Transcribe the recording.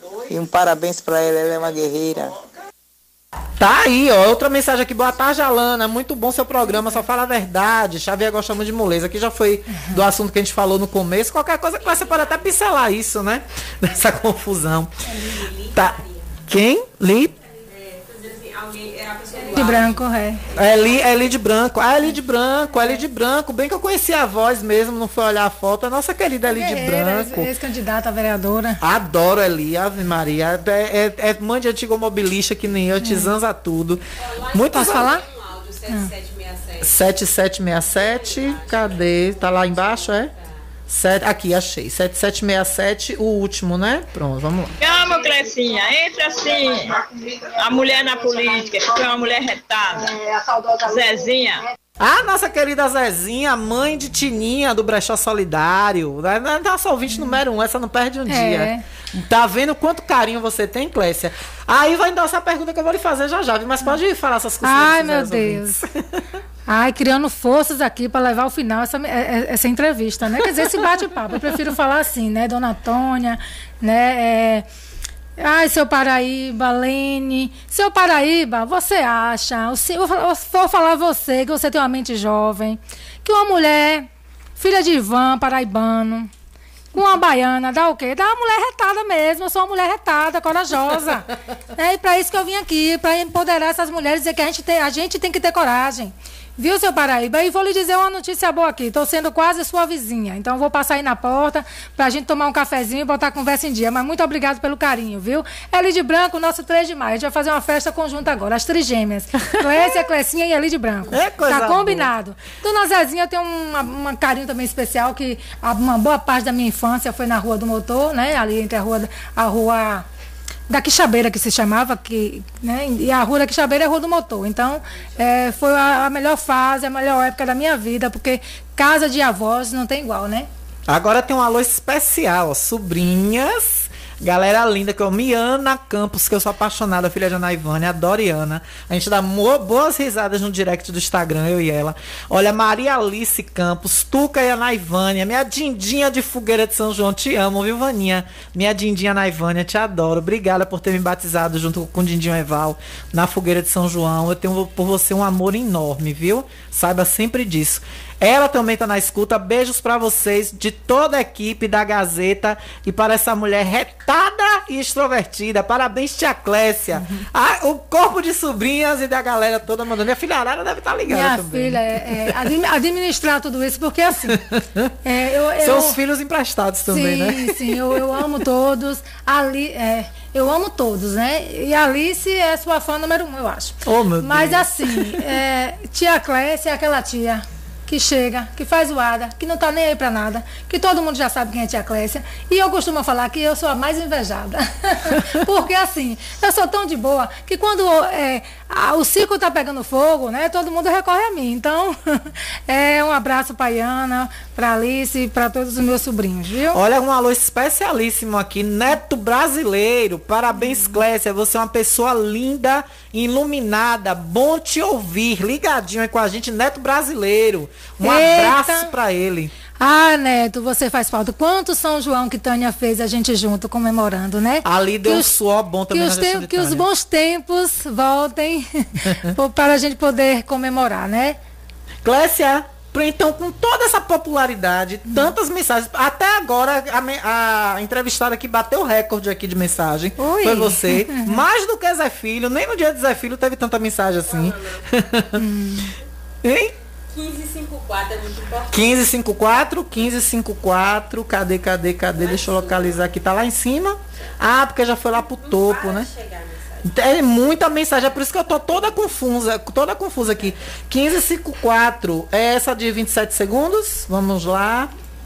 E um parabéns pra ela, ela é uma guerreira. Tá aí, ó. Outra mensagem aqui. Boa tarde, Alana. Muito bom seu programa, só fala a verdade. Xavier gosta muito de moleza. Aqui já foi do assunto que a gente falou no começo. Qualquer coisa que você pode até pincelar isso, né? Dessa confusão. Tá. Quem? Li? De branco, é. É Li, é Li de Branco. Ah, é Li de Branco, é Li de Branco. Bem que eu conheci a voz mesmo, não foi olhar a foto. A nossa querida Li de Guerreira, Branco. Ex-candidata a vereadora. Adoro Eli, Ave Maria. É, é, é mãe de antigo mobilista que nem eu, te zanza tudo. Muito Posso falar? 7767, cadê? Tá lá embaixo, é? Sete, aqui, achei. 7767, o último, né? Pronto, vamos lá. Calma, Clecinha, entra assim. A mulher na política, que é uma mulher retada. Zezinha. A nossa querida Zezinha, mãe de Tininha do Brechó Solidário. né? Nossa ouvinte número um, essa não perde um É. dia. Tá vendo quanto carinho você tem, Clécia? Aí vai dar essa pergunta que eu vou lhe fazer já já, viu? mas pode falar essas coisas. Ai, meu Deus. Ai, criando forças aqui para levar ao final essa, é- é- essa entrevista, né? Quer dizer, esse bate-papo. Eu prefiro falar assim, né, dona Antônia, né? é, Ai, seu Paraíba, Lene. Seu Paraíba, você acha, eu vou falar você, que você tem uma mente jovem, que uma mulher, filha de Ivan, paraibano, com uma baiana, dá o quê? Dá uma mulher retada mesmo. Eu sou uma mulher retada, corajosa. é, e para isso que eu vim aqui, para empoderar essas mulheres, dizer que a gente, tem, a gente tem que ter coragem. Viu, seu Paraíba? E vou lhe dizer uma notícia boa aqui. Estou sendo quase sua vizinha. Então vou passar aí na porta pra gente tomar um cafezinho e botar a conversa em dia. Mas muito obrigado pelo carinho, viu? Elide Branco, nosso 3 de maio. A gente vai fazer uma festa conjunta agora. As trigêmeas. Clécia, Clecinha e Elide Branco. É coisa Tá boa. combinado. Dona Zezinha tem uma, uma carinho também especial que a- uma boa parte da minha infância foi na Rua do Motor, né? Ali entre a rua, a rua da Quixabeira que se chamava, que, né? E a rua da Quixabeira é a rua do motor. Então, é, foi a, a melhor fase, a melhor época da minha vida, porque casa de avós não tem igual, né? Agora tem um alô especial, sobrinhas. Galera linda, que é o Miana Campos, que eu sou apaixonada, filha de Ana Ivane, a Doriana. A gente dá boas risadas no direct do Instagram, eu e ela. Olha, Maria Alice Campos, Tuca e a Naivânia, minha Dindinha de Fogueira de São João, te amo, viu, Vaninha? Minha Dindinha Naivânia, te adoro. Obrigada por ter me batizado junto com o Dindinho Eval na Fogueira de São João. Eu tenho por você um amor enorme, viu? Saiba sempre disso. Ela também tá na escuta. Beijos pra vocês, de toda a equipe da Gazeta e para essa mulher retada e extrovertida. Parabéns, tia Clécia. Ah, o corpo de sobrinhas e da galera toda mandando. Minha filha Arara deve estar ligada Minha também. filha, é, é, admi- administrar tudo isso, porque assim. é, eu, São eu- os filhos emprestados também, sim, né? Sim, eu, eu amo todos. Ali, é, eu amo todos, né? E a Alice é sua fã número um, eu acho. Oh, meu Mas Deus. assim, é, tia Clécia é aquela tia que chega, que faz zoada, que não tá nem aí pra nada, que todo mundo já sabe quem é tia Clécia. E eu costumo falar que eu sou a mais invejada. Porque assim, eu sou tão de boa que quando é, a- o circo tá pegando fogo, né? Todo mundo recorre a mim. Então, é um abraço pra Iana, pra Alice e pra todos os meus sobrinhos, viu? Olha, um alô especialíssimo aqui, Neto Brasileiro. Parabéns, Clécia. Você é uma pessoa linda, iluminada. Bom te ouvir. Ligadinho aí com a gente, Neto Brasileiro. Um Eita. abraço pra ele. Ah, Neto, você faz falta. Quanto São João que Tânia fez a gente junto comemorando, né? Ali deu Que um os- suor bom Que também os, na gestão tem- de que os bons tempos voltem para a gente poder comemorar, né? Clécia, então, com toda essa popularidade, tantas mensagens, até agora a, a entrevistada que bateu o recorde aqui de mensagem Oi. foi você. Mais do que Zé Filho, nem no dia de Zé Filho teve tanta mensagem assim. hein? 1554 é muito importante. 1554, 1554, cadê, cadê, cadê? Deixa eu localizar aqui, tá lá em cima. Ah, porque já foi lá pro topo, né? É muita mensagem, é por isso que eu tô toda confusa, toda confusa aqui. 1554, é essa de 27 segundos? Vamos lá.